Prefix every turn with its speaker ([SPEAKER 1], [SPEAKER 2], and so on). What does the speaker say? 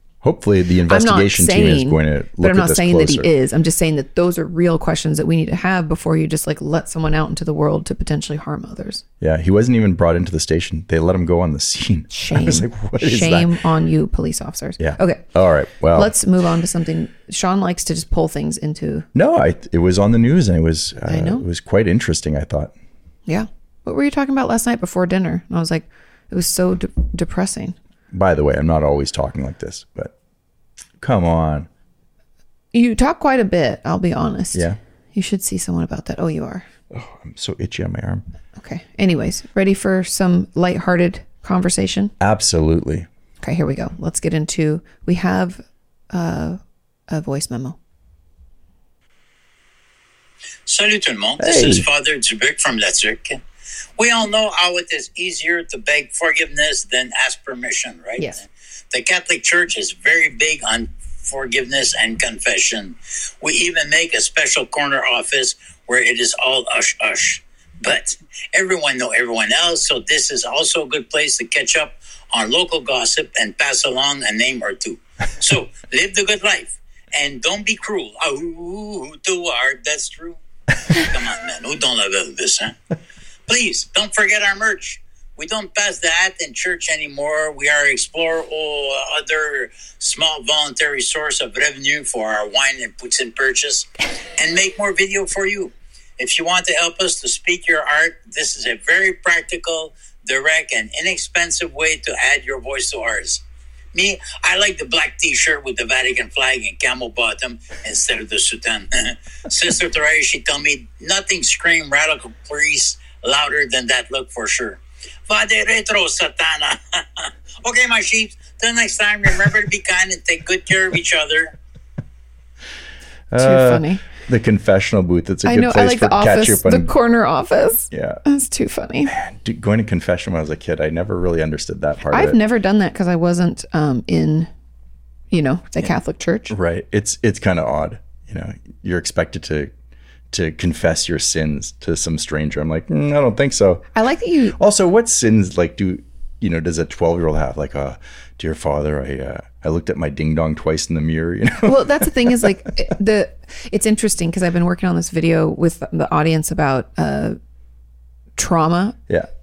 [SPEAKER 1] Hopefully the
[SPEAKER 2] I'm not
[SPEAKER 1] investigation
[SPEAKER 2] saying,
[SPEAKER 1] team is going to look
[SPEAKER 2] but I'm
[SPEAKER 1] at
[SPEAKER 2] not
[SPEAKER 1] this
[SPEAKER 2] saying
[SPEAKER 1] closer.
[SPEAKER 2] that he is. I'm just saying that those are real questions that we need to have before you just like let someone out into the world to potentially harm others.
[SPEAKER 1] Yeah, he wasn't even brought into the station. They let him go on the scene.
[SPEAKER 2] Shame.
[SPEAKER 1] I was like, what is
[SPEAKER 2] Shame
[SPEAKER 1] that?
[SPEAKER 2] on you, police officers.
[SPEAKER 1] Yeah. Oh.
[SPEAKER 2] Okay.
[SPEAKER 1] All right. Well,
[SPEAKER 2] Let's move on to something. Sean likes to just pull things into.
[SPEAKER 1] no, I, it was on the news and it was, uh,
[SPEAKER 2] I know.
[SPEAKER 1] it was quite interesting. I thought.
[SPEAKER 2] Yeah. What were you talking about last night before dinner? And I was like, it was so de- depressing.
[SPEAKER 1] By the way, I'm not always talking like this, but come on.
[SPEAKER 2] You talk quite a bit. I'll be honest.
[SPEAKER 1] Yeah.
[SPEAKER 2] You should see someone about that. Oh, you are.
[SPEAKER 1] I'm so itchy on my arm.
[SPEAKER 2] Okay. Anyways, ready for some lighthearted conversation?
[SPEAKER 1] Absolutely.
[SPEAKER 2] Okay, here we go. Let's get into. We have uh, a voice memo.
[SPEAKER 3] Salut tout le monde.
[SPEAKER 1] Hey.
[SPEAKER 3] This is Father Dubuc from La Turque. We all know how it is easier to beg forgiveness than ask permission, right?
[SPEAKER 2] Yes.
[SPEAKER 3] The Catholic Church is very big on forgiveness and confession. We even make a special corner office where it is all ush ush. But everyone know everyone else, so this is also a good place to catch up on local gossip and pass along a name or two. So live the good life and don't be cruel. Oh, to our that's true. Come on, man. Who don't love this, huh? Please don't forget our merch. We don't pass the hat in church anymore. We are explore all other small voluntary source of revenue for our wine and poutine purchase, and make more video for you. If you want to help us to speak your art, this is a very practical, direct, and inexpensive way to add your voice to ours. Me, I like the black T-shirt with the Vatican flag and camel bottom instead of the soutane. Sister Therese, she told me nothing scream radical priest louder than that look for sure. Vade retro, satana. okay, my sheep. Till next time, remember to be kind and take good care of each other.
[SPEAKER 2] Too funny.
[SPEAKER 1] The confessional booth. It's a
[SPEAKER 2] I
[SPEAKER 1] Uh, good
[SPEAKER 2] know. I
[SPEAKER 1] place
[SPEAKER 2] like
[SPEAKER 1] for
[SPEAKER 2] the office,
[SPEAKER 1] ketchup and
[SPEAKER 2] the corner office.
[SPEAKER 1] yeah.
[SPEAKER 2] That's too funny.
[SPEAKER 1] Dude, going to confession when I was a kid, I never really understood that part.
[SPEAKER 2] I've
[SPEAKER 1] of it.
[SPEAKER 2] never done that because I wasn't um, in, you know, the Catholic Church.
[SPEAKER 1] right. It's it's kind of odd. You know, you're expected to to confess your sins to some stranger. I'm like, "Mm, I don't think so.
[SPEAKER 2] I like that you.
[SPEAKER 1] Also, what sins like do you know does a 12 year old have? Like, uh, dear father, I uh, I looked at my ding dong twice in the mirror. You know,
[SPEAKER 2] Well, that's the thing is like the. It's interesting because I've been working on this video with the audience about uh, trauma
[SPEAKER 1] yeah.